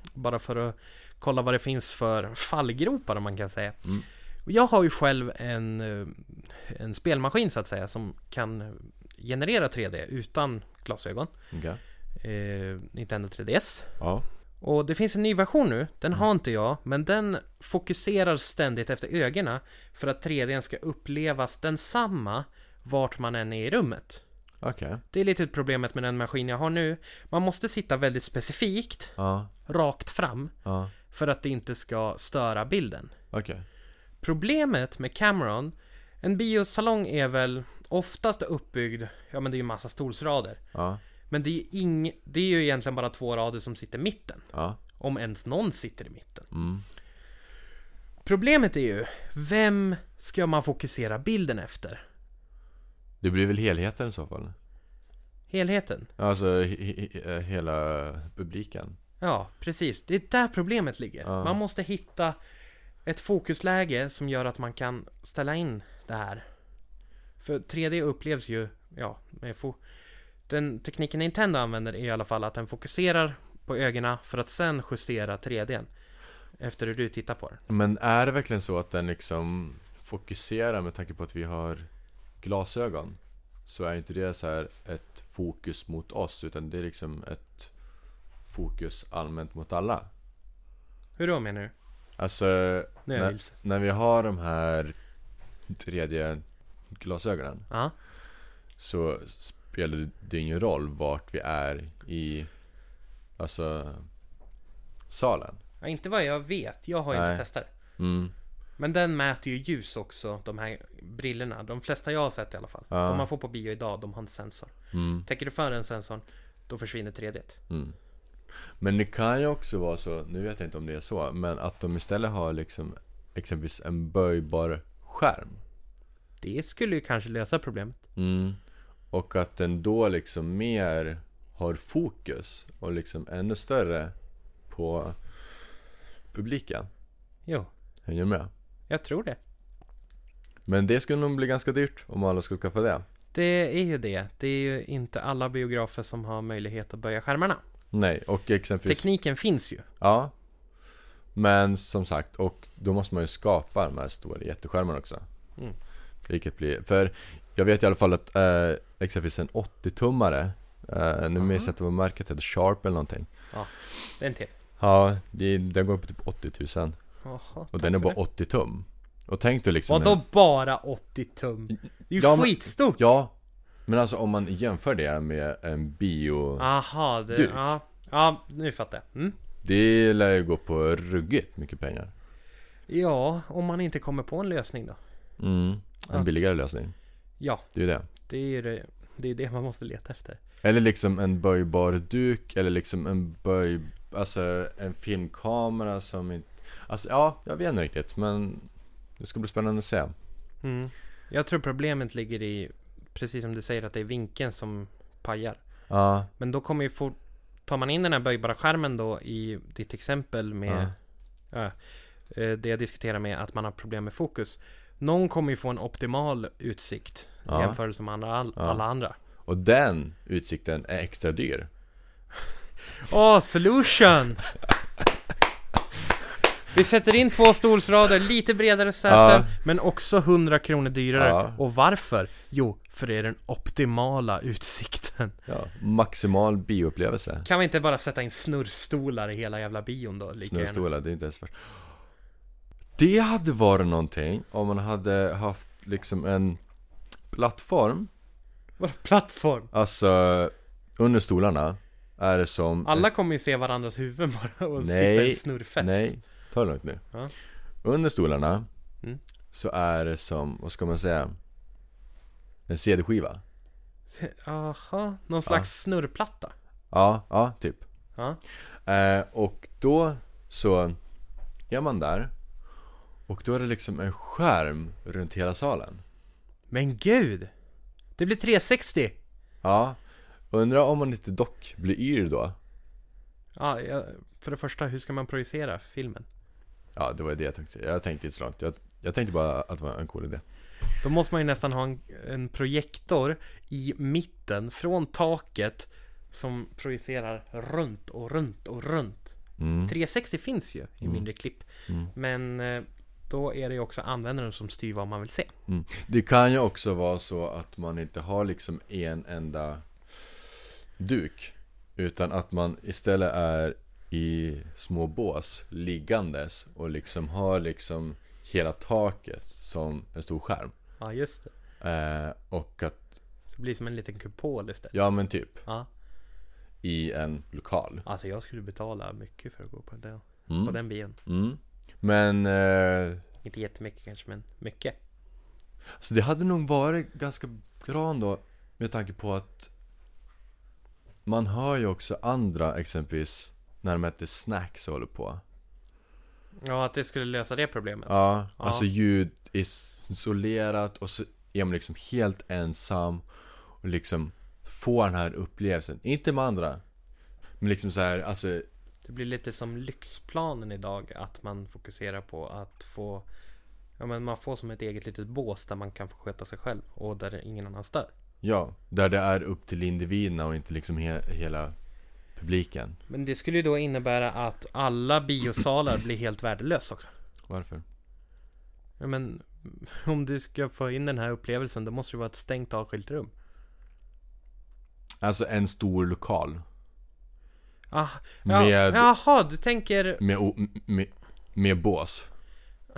Bara för att kolla vad det finns för fallgropar om man kan säga. Mm. Och Jag har ju själv en, eh, en spelmaskin så att säga som kan generera 3D utan glasögon. Okej. Eh, Nintendo 3DS. Ja. Och det finns en ny version nu, den har inte jag, men den fokuserar ständigt efter ögonen för att 3Dn ska upplevas densamma vart man än är i rummet. Okej. Det är lite problemet med den maskin jag har nu. Man måste sitta väldigt specifikt, Ja. rakt fram, Ja. för att det inte ska störa bilden. Okej. Problemet med Cameron, en biosalong är väl oftast uppbyggd, ja men det är ju massa stolsrader. Ja. Men det är, ju ing, det är ju egentligen bara två rader som sitter i mitten. Ja. Om ens någon sitter i mitten. Mm. Problemet är ju, vem ska man fokusera bilden efter? Det blir väl helheten i så fall? Helheten? Alltså he- he- he- hela publiken? Ja, precis. Det är där problemet ligger. Ja. Man måste hitta ett fokusläge som gör att man kan ställa in det här. För 3D upplevs ju, ja, med fo- Den tekniken Nintendo använder är i alla fall att den fokuserar på ögonen för att sen justera 3Dn. Efter hur du tittar på den. Men är det verkligen så att den liksom fokuserar med tanke på att vi har glasögon? Så är inte det så här ett fokus mot oss utan det är liksom ett fokus allmänt mot alla. Hur då menar du? Alltså Nu är jag när, vilse. när vi har de här 3D-glasögonen Ja, så spelar det ingen roll vart vi är i alltså salen. Ja, inte vad jag vet. Jag har ju Nej. inte testat det. Mm. Men den mäter ju ljus också, de här brillorna. De flesta jag har sett i alla fall. Ja. De man får på bio idag, de har en sensor. Mm. Täcker du för den sensorn, då försvinner 3D. Mm. Men det kan ju också vara så, nu vet jag inte om det är så, men att de istället har liksom exempelvis en böjbar skärm. Det skulle ju kanske lösa problemet. Mm. Och att den då liksom mer har fokus och liksom ännu större på publiken. Jo, Hänger du med? jag tror det. Men det skulle nog bli ganska dyrt om alla skulle skaffa det. Det är ju det. Det är ju inte alla biografer som har möjlighet att böja skärmarna. Nej, och exempelvis... Tekniken finns ju. Ja. Men som sagt, och då måste man ju skapa de här stora jätteskärmarna också. Mm. Vilket blir, för jag vet i alla fall att eh, exempelvis en 80-tummare, eh, nu Mm. minns jag inte vad märket heter, Sharp eller någonting. Det är en till. Ja, det, den går upp till typ 80 000 Jaha, och den är bara 80 tum. Och tänk dig liksom... en- Vadå bara 80 tum? Det är ju Mm, Ja, men- skitstort! Ja, men alltså om man jämför det med en bio, Ah. Aha, det... Duk. Ja, ja, nu fattar jag. Mm. det lär ju gå på ruggigt mycket pengar. Ja, om man inte kommer på en lösning då. Mm. En Att- billigare lösning, Ja, det är ju det. det är ju det, det, är det man måste leta efter. Eller liksom en böjbar duk eller liksom en böj... Alltså en filmkamera som inte... Alltså ja, jag vet inte riktigt men det ska bli spännande att se. Mm. Jag tror problemet ligger i, precis som du säger, att det är vinkeln som pajar. Ja, Men då kommer ju fort... Tar man in den här böjbara skärmen då i ditt exempel med... Ja. eh, det jag diskuterar med att man har problem med fokus. Någon kommer ju få en optimal utsikt Ja. i jämförelse med andra, all, Ja. alla andra. och den utsikten är extra dyr. Åh, solution! Vi sätter in två stolsrader, lite bredare säten, Ja. men också 100 kronor dyrare. Ja. Och varför? Jo, för det är den optimala utsikten. Ja, maximal bioupplevelse. Kan vi inte bara sätta in snurrstolar i hela jävla bion då? Lika gärna? Snurrstolar, det är inte ens för... Det hade varit någonting om man hade haft liksom en plattform, Vadå plattform? alltså under stolarna är det som... Alla kommer ju se varandras huvuden bara och sitta i Mm. Nej, en snurrfest. Nej, ta det lugnt nu. Ja. Under stolarna Mm. så är det som, vad ska man säga? En CD-skiva. Se- Aha, Ah. någon slags snurrplatta. Ja, ja, typ. Ja. Eh, och då så är man där Och då är det liksom en skärm runt hela salen. Men gud! Det blir 360! Ja. Undrar om man inte dock blir yr då? Ja, jag, för det första, hur ska man projicera filmen? Ja, det var det jag tänkte. Jag tänkte inte så långt. Jag, jag tänkte bara att det var en cool idé. Då måste man ju nästan ha en, en projektor i mitten från taket som projicerar runt och runt och runt. Mm. 360 finns ju i mindre klipp. Men eh, då är det ju också användaren som styr vad man vill se. Mm. Det kan ju också vara så att man inte har liksom en enda duk Utan att man istället är i små bås liggandes och liksom har liksom hela taket som en stor skärm Ja, just det. eh, Och att, Så det blir som en liten kupol istället. ja men typ Ja. i en lokal Alltså jag skulle betala mycket för att gå på den, på Mm. den bion. mm. Men, eh, Inte jättemycket kanske, men mycket. så det hade nog varit ganska bra ändå med tanke på att man hör ju också andra exempelvis när de äter snacks och håller på Ja, att det skulle lösa det problemet. Ja, Ja. alltså ljud är isolerat och så är man liksom helt ensam och liksom får den här upplevelsen. Inte med andra, men liksom så här, alltså, Det blir lite som lyxplanen idag att man fokuserar på att få Ja men man får som ett eget litet bås där man kan få sköta sig själv och där ingen annan stör. ja, där det är upp till individerna och inte liksom he hela publiken. Men det skulle ju då innebära att alla biosalar blir helt värdelösa också. Varför? Ja men om du ska få in den här upplevelsen då måste det vara ett stängt avskilt rum. Alltså en stor lokal Ah, ja, Med- Jaha, du tänker... med, o- m- med, med bås.